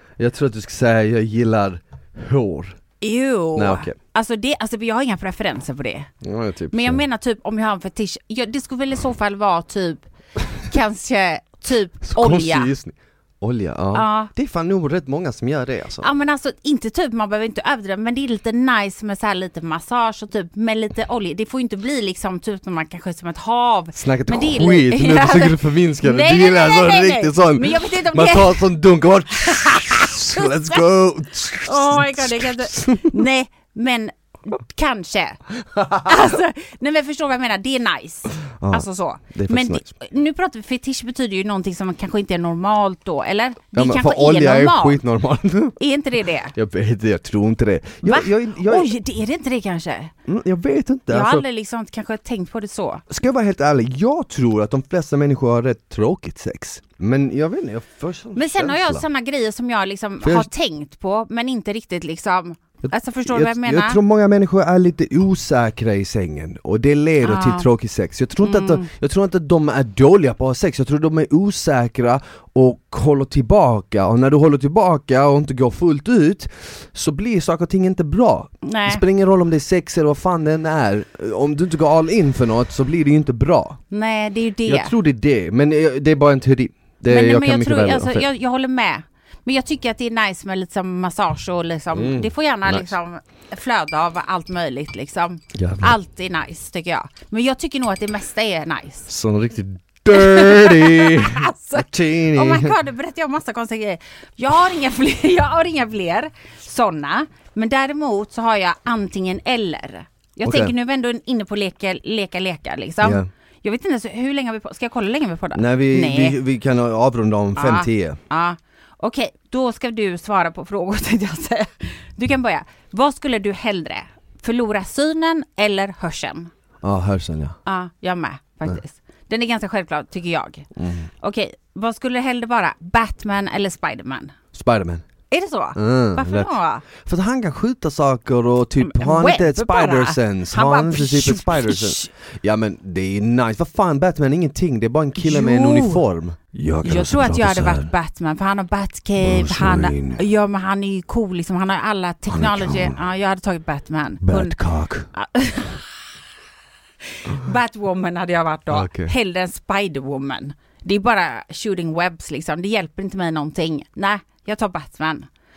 Jag tror att du ska säga jag gillar hår. Jo. Nej, okej. Alltså det, alltså jag har inga preferenser på det. Ja, typ Men jag så. menar typ om jag har en fetisch, ja, det skulle väl i så fall vara typ kanske typ Så konstig olja. gissning. Olja, ja. Ja. Det är fan nog rätt många som gör det alltså. Ja men alltså inte typ, man behöver inte överdriva men det är lite nice med så här lite massage och typ med lite olja. Det får ju inte bli liksom typ när man kanske är som ett hav. Snackat Men det är skit, lite- nu försöker du förminska det. Nej, Du nej, gillar en nej, sån nej, nej. riktig sån. Men jag vet inte om Man det- tar en sån dunk och bara Let's go! Oh my god, jag kan inte. Nej men kanske. Alltså, nej men förstår vad jag menar, det är nice. Ja, alltså så. det är men faktiskt nice. det- nu pratar vi, fetisch betyder ju någonting som kanske inte är normalt då, eller? Det Ja, men kanske för olja är är normalt. skitnormalt. Är inte det det? Jag vet inte, jag tror inte det. Va? Jag, jag, jag, Oj, det är det inte det kanske? mm, jag vet inte. Jag har Alltså, aldrig liksom kanske tänkt på det så. ska jag vara helt ärlig, jag tror att de flesta människor har rätt tråkigt sex. Men jag vet inte, jag får sån Men sen har jag känsla. sådana grejer som jag liksom För jag- har tänkt på men inte riktigt liksom Alltså förstår du jag, vad jag menar? Jag tror många människor är lite osäkra i sängen och det leder Ah. till tråkigt sex. Jag tror, inte att Mm. de, jag tror inte att de är dåliga på att ha sex, jag tror de är osäkra och håller tillbaka och när du håller tillbaka och inte går fullt ut så blir saker och ting inte bra. Det Nej, spelar ingen roll om det är sex eller vad fan det än är, om du inte går all in för något så blir det ju inte bra. nej det är ju det. Jag tror det är det, men eh, det är bara en teori. Det, men jag men kan jag, mycket tror, väl ha alltså, fel. jag, jag håller med. Men jag tycker att det är nice med lite som massage och liksom, Mm, det får gärna nice. liksom flöda av allt möjligt liksom. Jävlar. Allt är nice tycker jag. Men jag tycker nog att det mesta är nice. Sån riktigt dirty Alltså, martini. Oh my god, nu berättar jag massa konstiga grejer. Jag har inga fler, jag har inga fler sådana. Men däremot så har jag antingen eller. Jag Okej. tänker nu är vi ändå inne på leka, leka, leka liksom. Ja. Jag vet inte ens hur länge har vi på, ska jag kolla hur länge vi har poddat? Nej, vi, Nej. Ah. Vi, vi kan avrunda om 5-10 Ja. Okej, då ska du svara på frågor tänkte jag säga. Du kan börja. Vad skulle du hellre? Förlora synen eller hörseln? Ja, hörseln ja Ja, jag med faktiskt. Den är ganska självklar tycker jag. Mm. Okej, vad skulle du hellre vara? Batman eller Spiderman? Spiderman Är det så? Mm, Varför lätt. då? För att han kan skjuta saker och typ, Men har han inte ett webb bara. spider-sense? Han Har bara- han inte typ ett spider-sense? Ja men det är nice, vad fan Batman är ingenting, det är bara en kille med en Jo. uniform kan Jag också tror att prata jag hade så här. varit Batman för han har Batcave, Bruce han, Wayne. ja, men han är ju cool liksom, han har alla technology. cool. Ja, jag hade tagit Batman. Hund- Batcock Batwoman hade jag varit då. Okej. Hellre än Spiderwoman. Det är bara shooting webs liksom, det hjälper inte mig någonting. Nej, jag tar Batman.